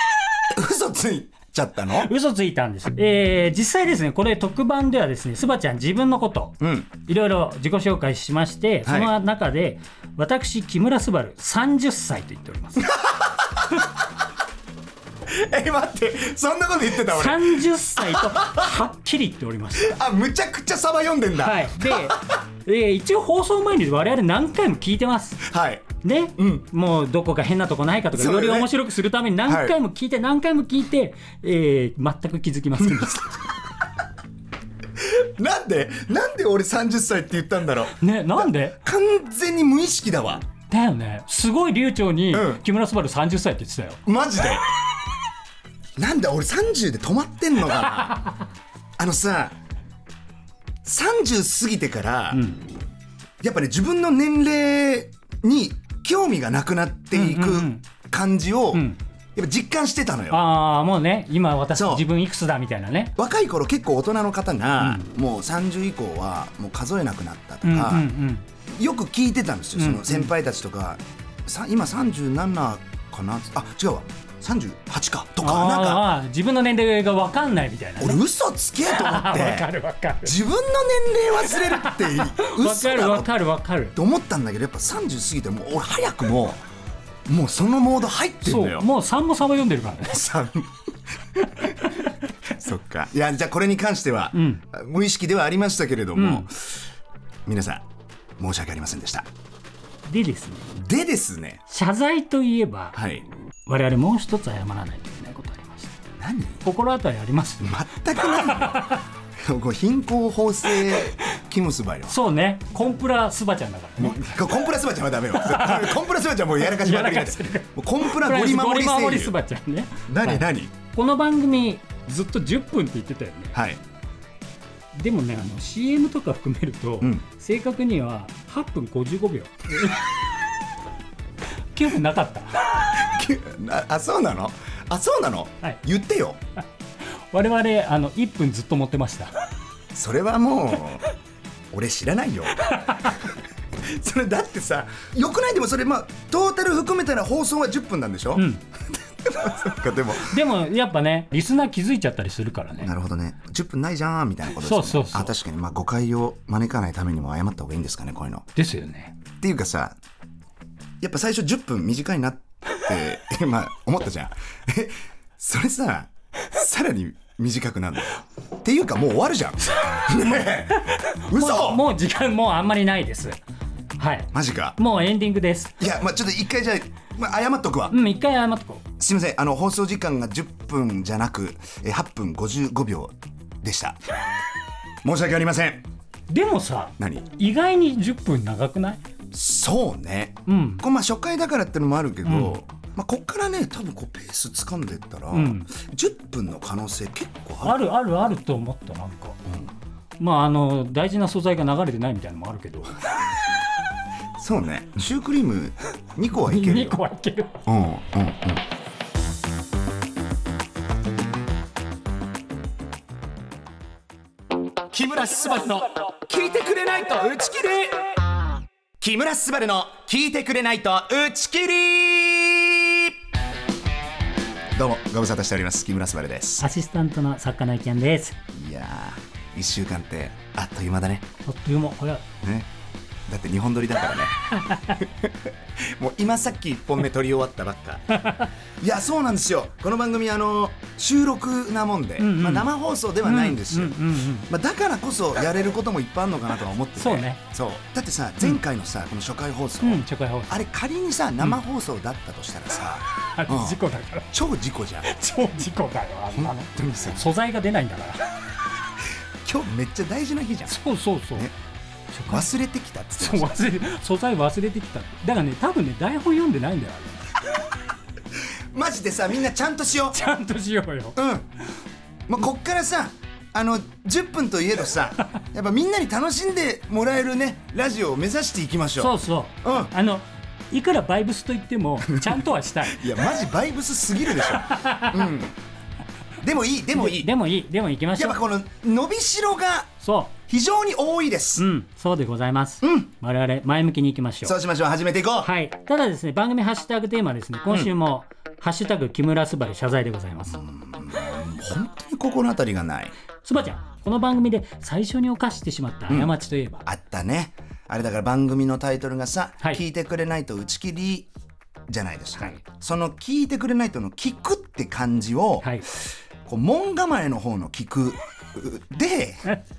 嘘ついちちゃった の嘘ついたんです。えー、実際ですね、これ特番ではですね、スバちゃん自分のこと、うんいろいろ自己紹介しまして、はそいの中で、私、木村昴30歳と言ってお ります。え待ってそんなこと言ってた俺30歳とはっきり言っておりま しあむちゃくちゃサバ読んでんだた。はい。で、えー一応放送前に我々何回も聞いてます。はいね、うんもうどこか変なとこないかとか、そうよだねり面白くするために何回も聞いて、何回も聞いて、えー全く気づきませんで した。なんでなんで俺30歳って言ったんだろうね、なんで完全に無意識だわだよね。すごい流暢にうん、木村昴30歳って言ってたよ。マ ジでなんだ俺30で止まってんのかな あのさ30過ぎてから、んやっぱね自分の年齢に興味がなくなっていうんうんうんく感じを、んやっぱ実感してたのよああ、もうね、今私そう自分いくつだみたいなね。若い頃結構大人の方が、もう30以降はもう数えなくなったとうんうんうか、ん。よく聞いてたんですよ、うんその先輩たちとか、さ今37かなあ違うわ38かとかなんかああー、自分の年齢が分かんないみたいなね。俺嘘つけと思あっ ーわかてるわかる。自分の年齢忘れるってわ嘘かだるろわっかるわかる。て思ったんだけどやっぱ30過ぎてもう俺早くももうそのモード入ってんそだう、よもう3も3も読んでるからね。さん そっかいやじゃあこれに関しては、ん無意識ではありましたけれども、うん皆さん申し訳ありませんでしたでですね、でですね謝罪といえば、はい我々もう一つ謝らないといけないことありました。何心当たりあります全くない のよこれ貧困法制キムスバよそうね、コンプラスバちゃんだからもね。うコンプラスバちゃんはダメ よコンプラスバちゃんもうやらかしばっかりやってやらかしてるもうコンプラゴリ守りゴリ声守りス優バちゃんね。は何い何この番組、ずっと10分って言ってたよね。はい でもね、あの CM とか含めると、ん正確には8分55秒。9分なかった。きああそうなのあそうなの、はい言ってよ我々、あの1分ずっと持ってました。それはも う俺知らないよ それだってさよくないでもそれまあトータル含めたら放送は10分なんで しょ、うんそっかでもでもやっぱね、リスナー気づいちゃったりするからね。なるほどね10分ないじゃんみたいなことです、ね、そうそうそうあ確かにまあ誤解を招かないためにも謝った方がいいんですかねこういうのですよね。っていうかさやっぱ最初10分短いなって まあ思ったじゃんえそれささらに短くなるのっていうかもう終わるじゃん ねえも嘘うもう時間もうあんまりないです。はい。マジかもうエンディングです。いやまあちょっと一回じゃあ、まあ、謝っとくわ、うん、一回謝っとこすいませんあの放送時間が10分じゃなくえ8分55秒でした申し訳ありませんう。でもさ、何意外に10分長くないそうね、うんこれまあ初回だからってのもあるけど、んまあ、こっからね多分こうペース掴んでったら、ん10分の可能性結構ああるるあるあると思った、なんか。まあ、あの、大事な素材が流れてないみたいなのもあるけど、そうねシュークリーム2個はいけるよ2個はいける。うんうんうん木村すばるの聞いてくれないと打ち切り木村すばるの聞いてくれないと打ち切りどうもご無沙汰しております木村すばるですアシスタントの作家のいちゃんです。いやー1週間ってあっという間だねあっという間、早い。ねだって日本撮りだからね もう今さっき1本目撮り終わったばっか いやそうなんですよこの番組あの収録なもんで、んうんまあ、生放送ではないんですよ、うんうんうんまあ、だからこそやれることもいっぱいあるのかなとは思っててそうねそうだってさ前回のさ、この初回放送、うん、うん、初回放送。あれ仮にさ生放送だったとしたらさ、あれうん事故だから。超事故じゃん超事故だよ、あんなの本。当にさ素材が出ないんだから。今日めっちゃ大事な日じゃんそうそうそう。ね初回忘れてきたっつっそてうました忘れ素材忘れてきただからね多分ね台本読んでないんだよあれマジでさみんなちゃんとしよう ちゃんとしようようん、まあ、こっからさあの10分といえど さやっぱみんなに楽しんでもらえるねラジオを目指していきましょうそうそう、うんあのいくらバイブスと言ってもちゃんとは したいいやマジバイブスすぎるでし ょ、うん、でもいいでもいいでもいいでもいいきましやょっうぱこの伸びしろがそ非常に多いです、ううんそうでございます、うん我々前向きにいきましょうそうしましょう始めていこう、はいただですね番組ハッシュタグテーマですね今週も、ハッシュタグ木村すばる謝罪でございます本当に心当たりがないすばちゃんこの番組で最初に犯してしまった過ちといえば、あったねあれだから番組のタイトルがさ「はい聞いてくれないと打ち切り」じゃないですか、はいその「聞いてくれないと」の「聞く」って漢字を、はいこう門構えの方の「聞く」 で